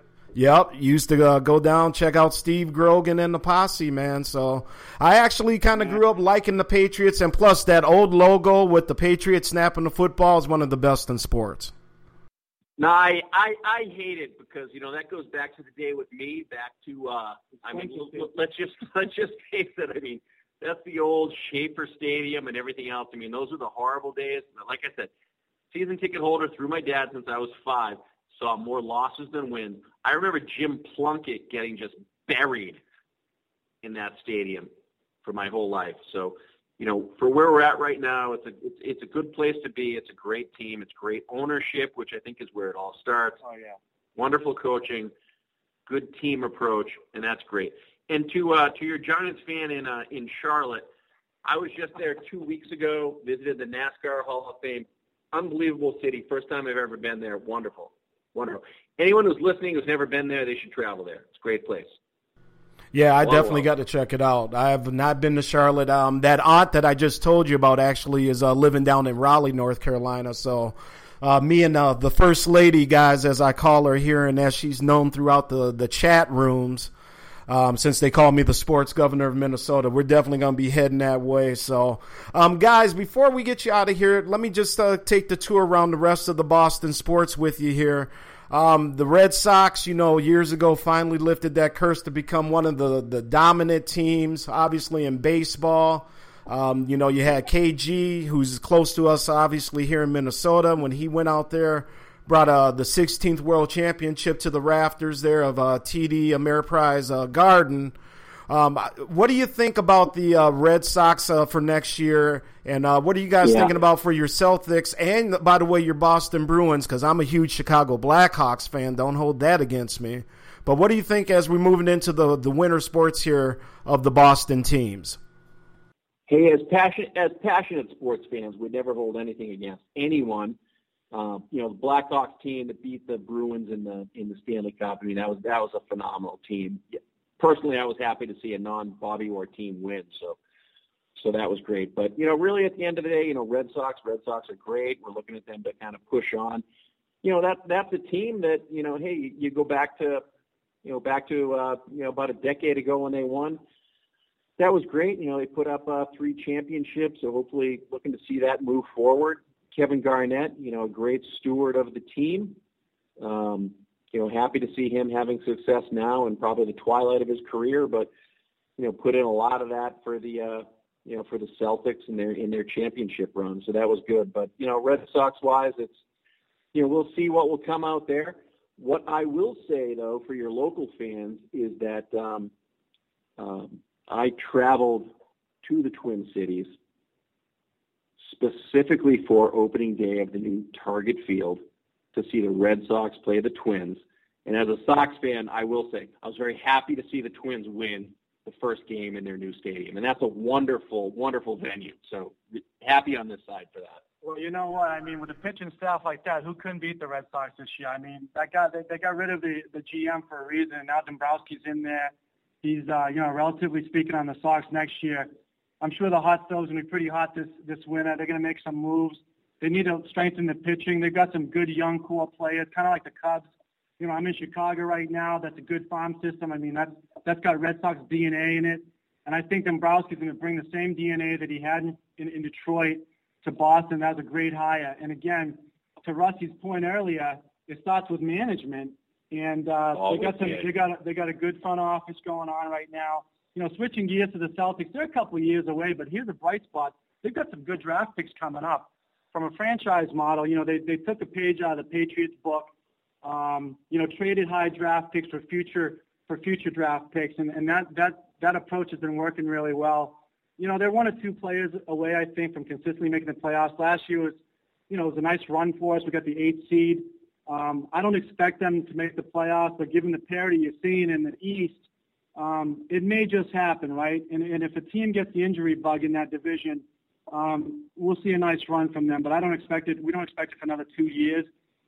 Yep, used to uh, go down check out Steve Grogan and the posse, man. So I actually kind of grew up liking the Patriots, and plus that old logo with the Patriots snapping the football is one of the best in sports. No, I, I I hate it because you know that goes back to the day with me, back to uh I mean let's just let's just face it. I mean that's the old Schaefer Stadium and everything else. I mean those are the horrible days. Like I said, season ticket holder through my dad since I was five. Saw more losses than wins. I remember Jim Plunkett getting just buried in that stadium for my whole life. So, you know, for where we're at right now, it's a it's, it's a good place to be. It's a great team. It's great ownership, which I think is where it all starts. Oh yeah. Wonderful coaching, good team approach, and that's great. And to uh, to your Giants fan in uh, in Charlotte, I was just there two weeks ago. Visited the NASCAR Hall of Fame. Unbelievable city. First time I've ever been there. Wonderful, wonderful. Anyone who's listening who's never been there, they should travel there. It's a great place. Yeah, I Wow, definitely wow. got to check it out. I have not been to Charlotte. Um, that aunt that I just told you about actually is uh, living down in Raleigh, North Carolina. So, uh, me and uh, the first lady, guys, as I call her here, and as she's known throughout the the chat rooms, um, since they call me the sports governor of Minnesota, we're definitely going to be heading that way. So, um, guys, before we get you out of here, let me just uh, take the tour around the rest of the Boston sports with you here. Um, the Red Sox, you know, years ago finally lifted that curse to become one of the, the dominant teams, obviously in baseball. Um, you know, you had KG, who's close to us, obviously here in Minnesota. When he went out there, brought uh, the 16th World Championship to the rafters there of uh, TD Ameriprise uh, Garden. Um, what do you think about the uh, Red Sox uh, for next year? And uh, what are you guys Yeah. thinking about for your Celtics? And by the way, your Boston Bruins, because I'm a huge Chicago Blackhawks fan. Don't hold that against me. But what do you think as we're moving into the the winter sports here of the Boston teams? Hey, as passionate as passionate sports fans, we never hold anything against anyone. Um, you know, the Blackhawks team that beat the Bruins in the in the Stanley Cup. I mean, that was that was a phenomenal team. Personally, I was happy to see a non-Bobby Orr team win. So, so that was great. But you know, really, at the end of the day, you know, Red Sox, Red Sox are great. We're looking at them to kind of push on. You know, that that's a team that you know, hey, you, you go back to, you know, back to uh, you know about a decade ago when they won that was great. You know, they put up uh, three championships, so hopefully looking to see that move forward. Kevin Garnett, you know, a great steward of the team. Um, you know, happy to see him having success now and probably the twilight of his career, but you know, put in a lot of that for the uh, you know for the Celtics in their in their championship run. So that was good. But you know, Red Sox wise, it's you know we'll see what will come out there. What I will say though, for your local fans, is that um, um, I traveled to the Twin Cities specifically for opening day of the new Target Field to see the Red Sox play the Twins. And as a Sox fan, I will say I was very happy to see the Twins win the first game in their new stadium. And that's a wonderful, wonderful venue. So happy on this side for that. Well, you know what? I mean, with a pitching staff like that, who couldn't beat the Red Sox this year? I mean, that guy they, they got rid of the the GM for a reason. Now Dombrowski's in there. He's uh, you know, relatively speaking, on the Sox next year. I'm sure the hot stove's gonna be pretty hot this this winter. They're gonna make some moves. They need to strengthen the pitching. They've got some good young core players, kind of like the Cubs. You know, I'm in Chicago right now. That's a good farm system. I mean, that's that's got Red Sox DNA in it, and I think Dombrowski's going to bring the same DNA that he had in, in, in Detroit to Boston. That was a great hire. And again, to Rusty's point earlier, it starts with management, and uh, they got some. did. They got a, they got a good front office going on right now. You know, switching gears to the Celtics, they're a couple of years away, but here's a bright spot. They've got some good draft picks coming up. From a franchise model, you know, they, they took a page out of the Patriots book, um, you know, traded high draft picks for future for future draft picks, and, and that that that approach has been working really well. You know, they're one or two players away, I think, from consistently making the playoffs. Last year was, you know, it was a nice run for us. We got the eighth seed. Um, I don't expect them to make the playoffs, but given the parity you're seeing in the East, um, it may just happen, right? And, and if a team gets the injury bug in that division, um, we'll see a nice run from them. But I don't expect it. We don't expect it for another two years.